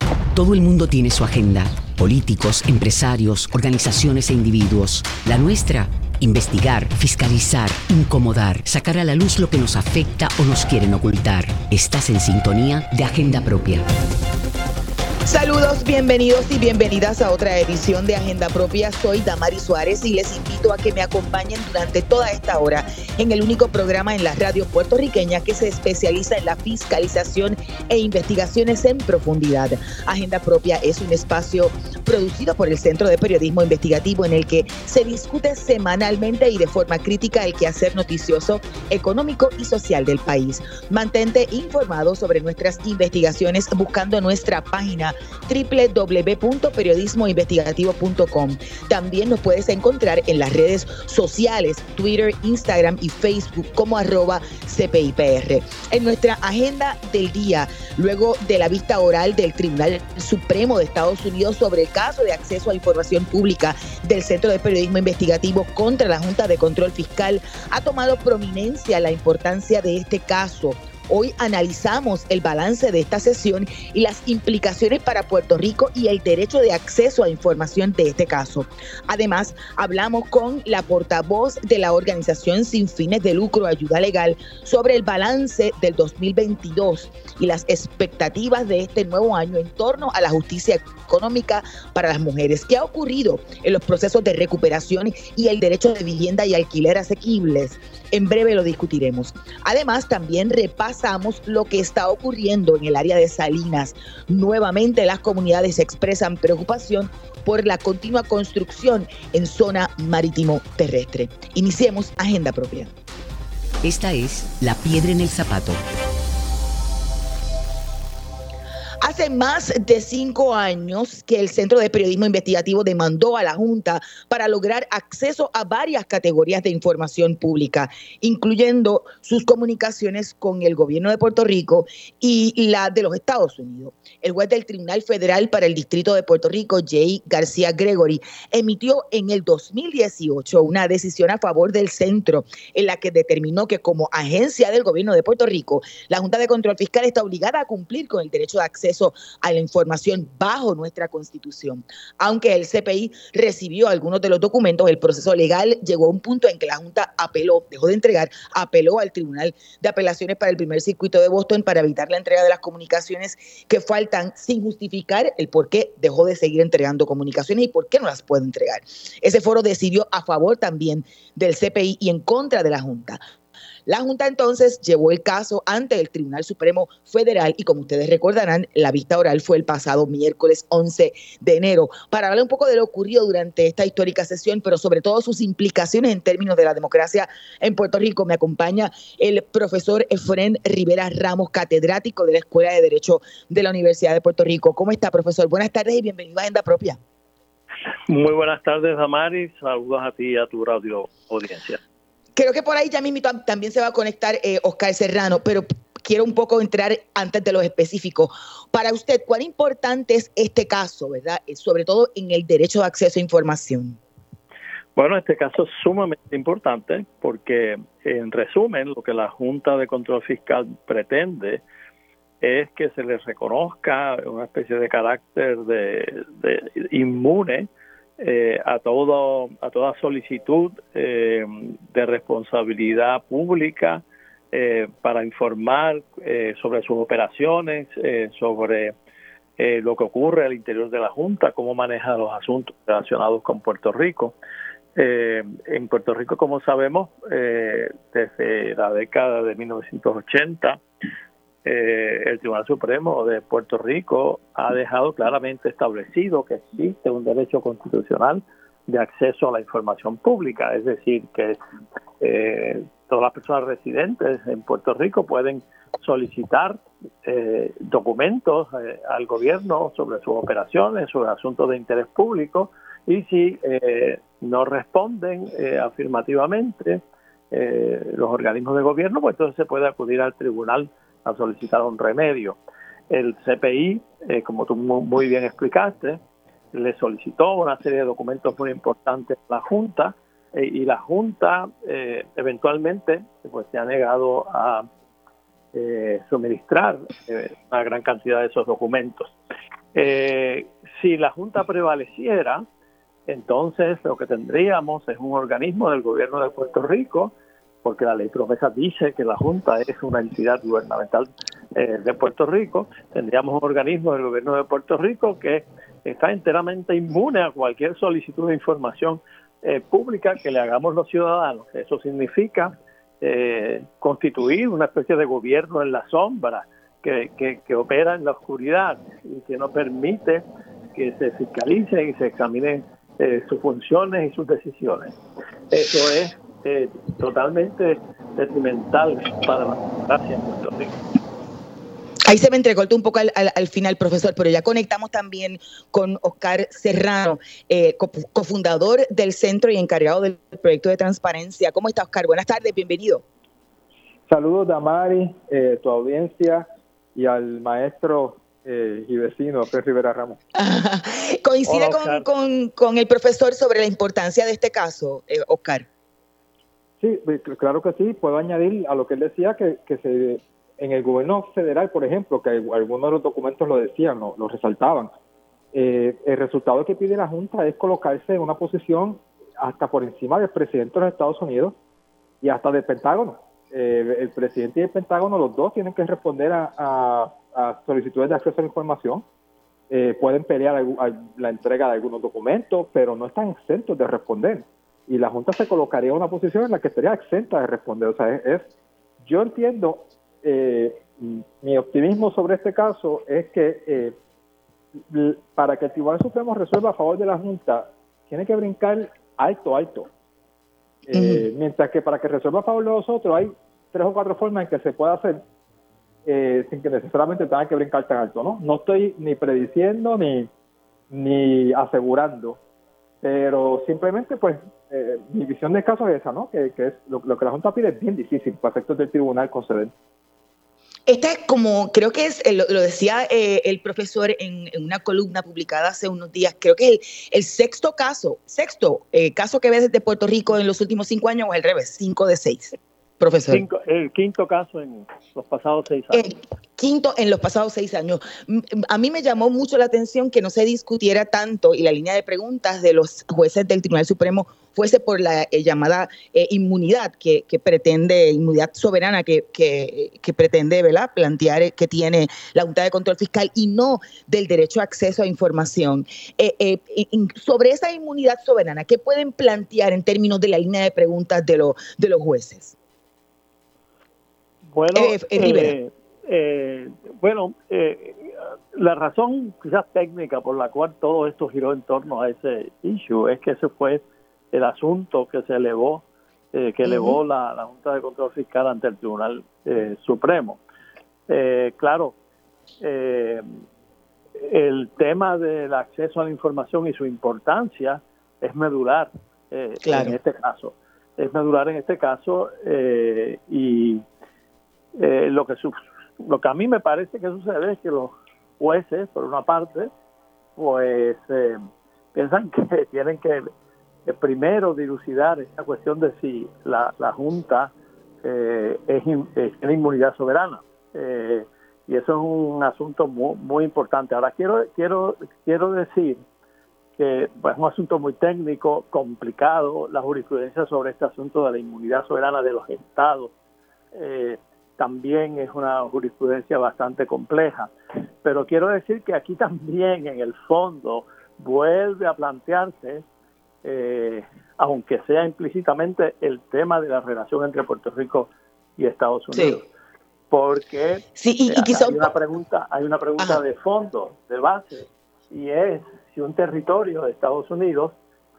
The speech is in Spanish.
Todo el mundo tiene su agenda, políticos, empresarios, organizaciones e individuos. La nuestra Investigar, fiscalizar, incomodar, sacar a la luz lo que nos afecta o nos quieren ocultar. Estás en sintonía de Agenda Propia. Saludos, bienvenidos y bienvenidas a otra edición de Agenda Propia. Soy Damari Suárez y les invito a que me acompañen durante toda esta hora en el único programa en la radio puertorriqueña que se especializa en la fiscalización e investigaciones en profundidad. Agenda Propia es un espacio producido por el Centro de Periodismo Investigativo en el que se discute semanalmente y de forma crítica el quehacer noticioso, económico y social del país. Mantente informado sobre nuestras investigaciones buscando nuestra página www.periodismoinvestigativo.com. También nos puedes encontrar en las redes sociales, Twitter, Instagram y Facebook como arroba CPIPR. En nuestra agenda del día, luego de la vista oral del Tribunal Supremo de Estados Unidos sobre el caso de acceso a información pública del Centro de Periodismo Investigativo contra la Junta de Control Fiscal, ha tomado prominencia la importancia de este caso Hoy analizamos el balance de esta sesión y las implicaciones para Puerto Rico y el derecho de acceso a información de este caso. Además, hablamos con la portavoz de la organización sin fines de lucro Ayuda Legal sobre el balance del 2022 y las expectativas de este nuevo año en torno a la justicia económica para las mujeres. ¿Qué ha ocurrido en los procesos de recuperación y el derecho de vivienda y alquiler asequibles? En breve lo discutiremos. Además, también repasamos lo que está ocurriendo en el área de Salinas. Nuevamente las comunidades expresan preocupación por la continua construcción en zona marítimo terrestre. Iniciemos agenda propia. Esta es La Piedra en el Zapato Hace más de cinco años que el Centro de Periodismo Investigativo demandó a la Junta para lograr acceso a varias categorías de información pública, incluyendo sus comunicaciones con el gobierno de Puerto Rico y la de los Estados Unidos. El juez del Tribunal Federal para el Distrito de Puerto Rico, Jay García Gregory, emitió en el 2018 una decisión a favor del centro en la que determinó que como agencia del gobierno de Puerto Rico, la Junta de Control Fiscal está obligada a cumplir con el derecho de acceso a la información bajo nuestra constitución. Aunque el CPI recibió algunos de los documentos, el proceso legal llegó a un punto en que la Junta apeló, dejó de entregar, apeló al Tribunal de Apelaciones para el primer circuito de Boston para evitar la entrega de las comunicaciones que faltan sin justificar el por qué dejó de seguir entregando comunicaciones y por qué no las puede entregar. Ese foro decidió a favor también del CPI y en contra de la Junta. La Junta entonces llevó el caso ante el Tribunal Supremo Federal y como ustedes recordarán, la vista oral fue el pasado miércoles 11 de enero. Para hablar un poco de lo ocurrido durante esta histórica sesión, pero sobre todo sus implicaciones en términos de la democracia en Puerto Rico, me acompaña el profesor Efren Rivera Ramos, catedrático de la Escuela de Derecho de la Universidad de Puerto Rico. ¿Cómo está, profesor? Buenas tardes y bienvenido a Agenda Propia. Muy buenas tardes, Amaris. Saludos a ti y a tu radio audiencia. Creo que por ahí ya mismo también se va a conectar eh, Oscar Serrano, pero quiero un poco entrar antes de los específicos. Para usted, ¿cuán importante es este caso, verdad? Eh, sobre todo en el derecho de acceso a información. Bueno, este caso es sumamente importante porque, en resumen, lo que la Junta de Control Fiscal pretende es que se le reconozca una especie de carácter de inmune eh, a todo a toda solicitud eh, de responsabilidad pública eh, para informar sobre sus operaciones, sobre lo que ocurre al interior de la Junta, cómo maneja los asuntos relacionados con Puerto Rico. en Puerto Rico, como sabemos, desde la década de 1980 eh, el Tribunal Supremo de Puerto Rico ha dejado claramente establecido que existe un derecho constitucional de acceso a la información pública, es decir, que eh, todas las personas residentes en Puerto Rico pueden solicitar eh, documentos al gobierno sobre sus operaciones, sobre asuntos de interés público Y si no responden afirmativamente los organismos de gobierno, pues entonces se puede acudir al tribunal a solicitar un remedio. El CPI, como tú muy bien explicaste, le solicitó una serie de documentos muy importantes a la Junta eh, y la Junta eh, eventualmente pues, se ha negado a eh, suministrar una gran cantidad de esos documentos. si la Junta prevaleciera, entonces lo que tendríamos es un organismo del gobierno de Puerto Rico, porque la ley promesa dice que la Junta es una entidad gubernamental de Puerto Rico, tendríamos un organismo del gobierno de Puerto Rico que está enteramente inmune a cualquier solicitud de información eh, pública que le hagamos los ciudadanos. Eso significa eh, constituir una especie de gobierno en la sombra que, que, opera en la oscuridad y que no permite que se fiscalicen y se examinen eh, sus funciones y sus decisiones. Eso es totalmente detrimental para la democracia en Puerto Rico. Ahí se me entrecortó un poco al, final, profesor, pero ya conectamos también con Oscar Serrano, eh, cofundador del centro y encargado del proyecto de transparencia. ¿Cómo está, Oscar? Buenas tardes, bienvenido. Saludos, Damari, eh, tu audiencia y al maestro eh, y vecino, Pedro Rivera Ramos. ¿Coincide con, el profesor sobre la importancia de este caso, Oscar? Sí, claro que sí. Puedo añadir a lo que él decía que, que se en el gobierno federal, por ejemplo, que algunos de los documentos lo decían, lo, resaltaban, eh, el resultado que pide la Junta es colocarse en una posición hasta por encima del presidente de los Estados Unidos y hasta del Pentágono. Eh, el presidente y el Pentágono, los dos, tienen que responder a, solicitudes de acceso a la información. Eh, pueden pelear la entrega de algunos documentos, pero no están exentos de responder. Y la Junta se colocaría en una posición en la que estaría exenta de responder. O sea, es yo entiendo eh, mi optimismo sobre este caso es que eh, para que el Tribunal Supremo resuelva a favor de la Junta, tiene que brincar alto, alto. Eh, mientras que para que resuelva a favor de nosotros hay tres o cuatro formas en que se puede hacer sin que necesariamente tenga que brincar tan alto. No, no estoy ni prediciendo ni, ni asegurando, pero simplemente pues mi visión del caso es esa, ¿no? Que, es lo, que la Junta pide es bien difícil para efectos del tribunal conceder. Esta es como, creo que es, lo, decía eh, el profesor en, una columna publicada hace unos días, creo que es el, sexto caso, sexto eh, caso que ves desde Puerto Rico en los últimos cinco años o al revés, cinco de seis, profesor. el quinto caso en los pasados seis años quinto en los pasados seis años. A mí me llamó mucho la atención que no se discutiera tanto y la línea de preguntas de los jueces del Tribunal Supremo fuese por la eh, llamada eh, inmunidad que, pretende, inmunidad soberana que, que, pretende ¿verdad? plantear eh, que tiene la Junta de Control Fiscal y no del derecho a acceso a información. sobre esa inmunidad soberana, ¿qué pueden plantear en términos de la línea de preguntas de, de los jueces? Bueno, eh, bueno, eh, la razón quizás técnica por la cual todo esto giró en torno a ese issue es que ese fue el asunto que se elevó, eh, que elevó la, Junta de Control Fiscal ante el Tribunal Supremo. claro, el tema del acceso a la información y su importancia es medular en este caso. Es medular en este caso y lo que lo que a mí me parece que sucede es que los jueces, por una parte, pues eh, piensan que tienen que primero dilucidar esta cuestión de si la, Junta eh, es, tiene inmunidad soberana. Eh, y eso es un asunto muy, muy importante. Ahora, quiero, quiero, quiero decir que pues, es un asunto muy técnico, complicado, la jurisprudencia sobre este asunto de la inmunidad soberana de los estados. Eh, también es una jurisprudencia bastante compleja. Pero quiero decir que aquí también, en el fondo, vuelve a plantearse, eh, aunque sea implícitamente, el tema de la relación entre Puerto Rico y Estados Unidos. Porque sí, hay una pregunta, hay una pregunta de fondo, de base, y es si un territorio de Estados Unidos